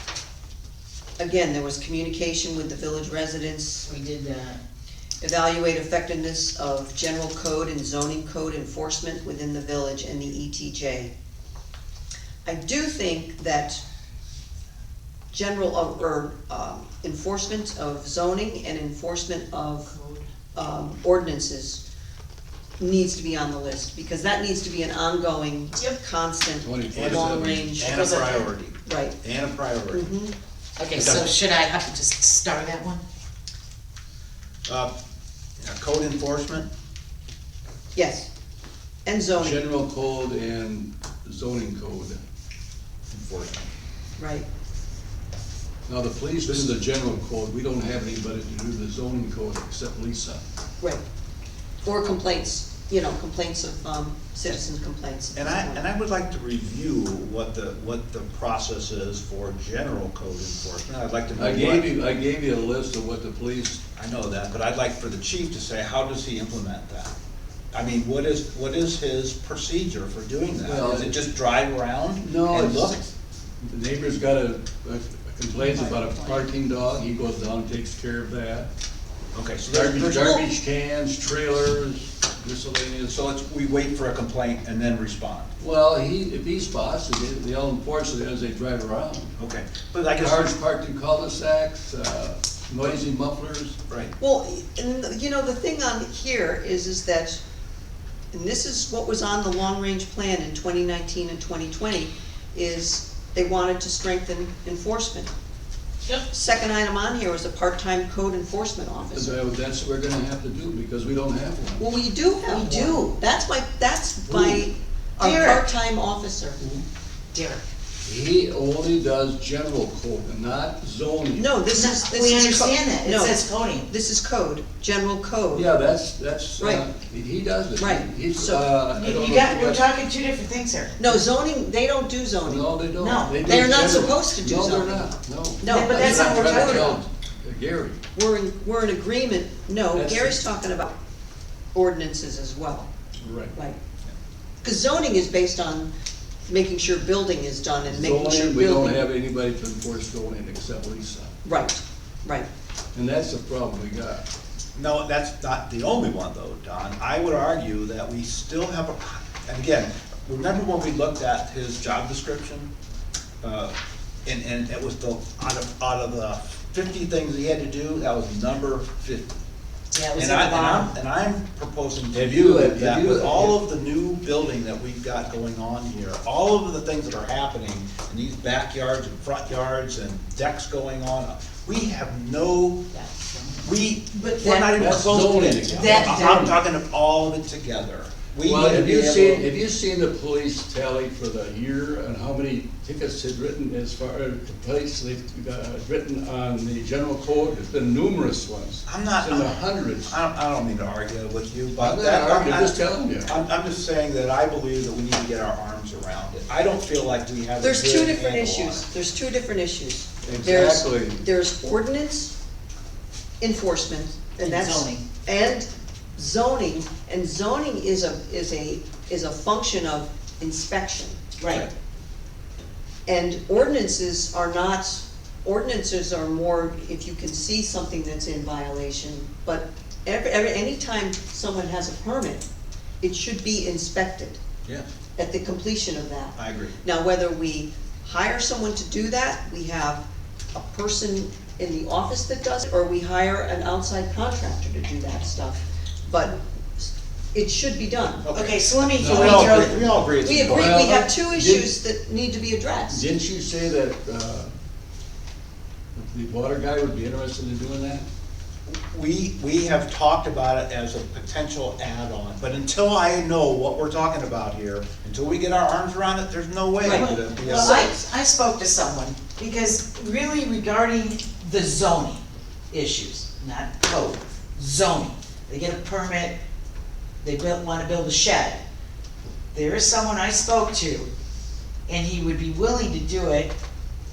Again, there was communication with the village residents, We did that, evaluate effectiveness of general code and zoning code enforcement within the village and the ETJ. I do think that general, uh, or, um, enforcement of zoning and enforcement of code, um, ordinances needs to be on the list, because that needs to be an ongoing, Yep. constant, Twenty-four long seven. range, And a priority, right. and a priority. Mhm. okay, so should I have to just star that one? Uh, now, code enforcement, Yes, and zoning, general code and zoning code enforcement. right, Now, the police, this is the general code, we don't have anybody to do the zoning code except Lisa. right. Or complaints, you know, complaints of, um, citizens complaints. And I, and I would like to review what the, what the process is for general code enforcement. I'd like to know I gave what, you, I gave you a list of what the police, I know that, but I'd like for the chief to say, how does he implement that? I mean, what is, what is his procedure for doing that? Well, Is it just drive around No, and it's- look? the neighbor's got a, complains about a parking dog, he goes down, takes care of that. Okay, so Garbage, there's, there's, garbage cans, trailers, miscellaneous. so it's, we wait for a complaint and then respond. Well, he, if he spots, it, they- they'll enforce it as they drive around. Okay, but I Cars guess, parked in cul-de-sacs, uh, noisy mufflers. right, Well, and, you know, the thing on here is, is that, and this is what was on the long-range plan in twenty nineteen and twenty twenty, is they wanted to strengthen enforcement. Yep. Second item on here was a part-time code enforcement officer. So That's what we're gonna have to do, because we don't have one. Well, we do have We one. do. That's my, that's my, our Derek. part-time officer. Derek, He only does general code, not zoning. No, this is, this is. we co- understand that, it no, says coding, This is code, general code. Yeah, that's, that's, uh, Right. he does it. Right. He's, So- uh, I you, don't you know. got, if we're he talking two different things here. No, zoning, they don't do does- zoning. No, they don't. No, do they're not general. supposed to do No, zoning. they're not, no. No, but that's not what we're I'm trying to talking tell about. Gary, We're in, we're in agreement, no, That's- Gary's talking about ordinances as well, right. right? Cause zoning is based on making sure building is done and making sure Zoning, we don't building. have anybody to enforce zoning except Lisa, Right, right, and that's the problem we got. No, that's not the only one though, Don. I would argue that we still have a, and again, remember when we looked at his job description? Uh, And, and it was the, out of, out of the fifty things he had to do, that was number fifty. Yeah, it was And at I, the and I'm, bottom. and I'm proposing to If you you- if that you- with all of the new building that we've got going on here, all of the things that are happening, and these backyards and front yards and decks going on, we have no we, But we're not that- even That's close to zoning. it. That- I'm talking of all of it together. We Well, need to have be you able- seen, have you seen the police tally for the year and how many tickets had written as far, uh, the police, they've uh, written on the general code? It's been numerous ones. I'm not- It's in the hundreds. I don't, I don't mean to argue with you, I'm but not that. arguing, I- I'm just telling you. I'm, I'm just saying that I believe that we need to get our arms around it. I don't feel like we have a there's two good different handle on issues, it. there's two different issues. There's- Exactly. There's ordinance enforcement, and And that's. zoning. And zoning, and zoning is a, is a, is a function of inspection. Right, And ordinances are not, ordinances are more if you can see something that's in violation, but every, every, anytime someone has a permit, it should be inspected Yeah, at the completion of that. I agree. Now, whether we hire someone to do that, we have a person in the office that does it, or we hire an outside contractor to do that stuff, but it should be done. okay, so let me, No, let We me we all throw, agree, we all agree it's We agree, we important. have two Well, did- issues that need to be addressed. Didn't you say that, uh, the water guy would be interested in doing that? We, we have talked about it as a potential add-on, but until I know what we're talking about here, until we get our arms around it, there's no way Right. to be. a- Well, I, I spoke to someone, because really regarding the zoning issues, not code, zoning. They get a permit, they built, wanna build a shed. There is someone I spoke to, and he would be willing to do it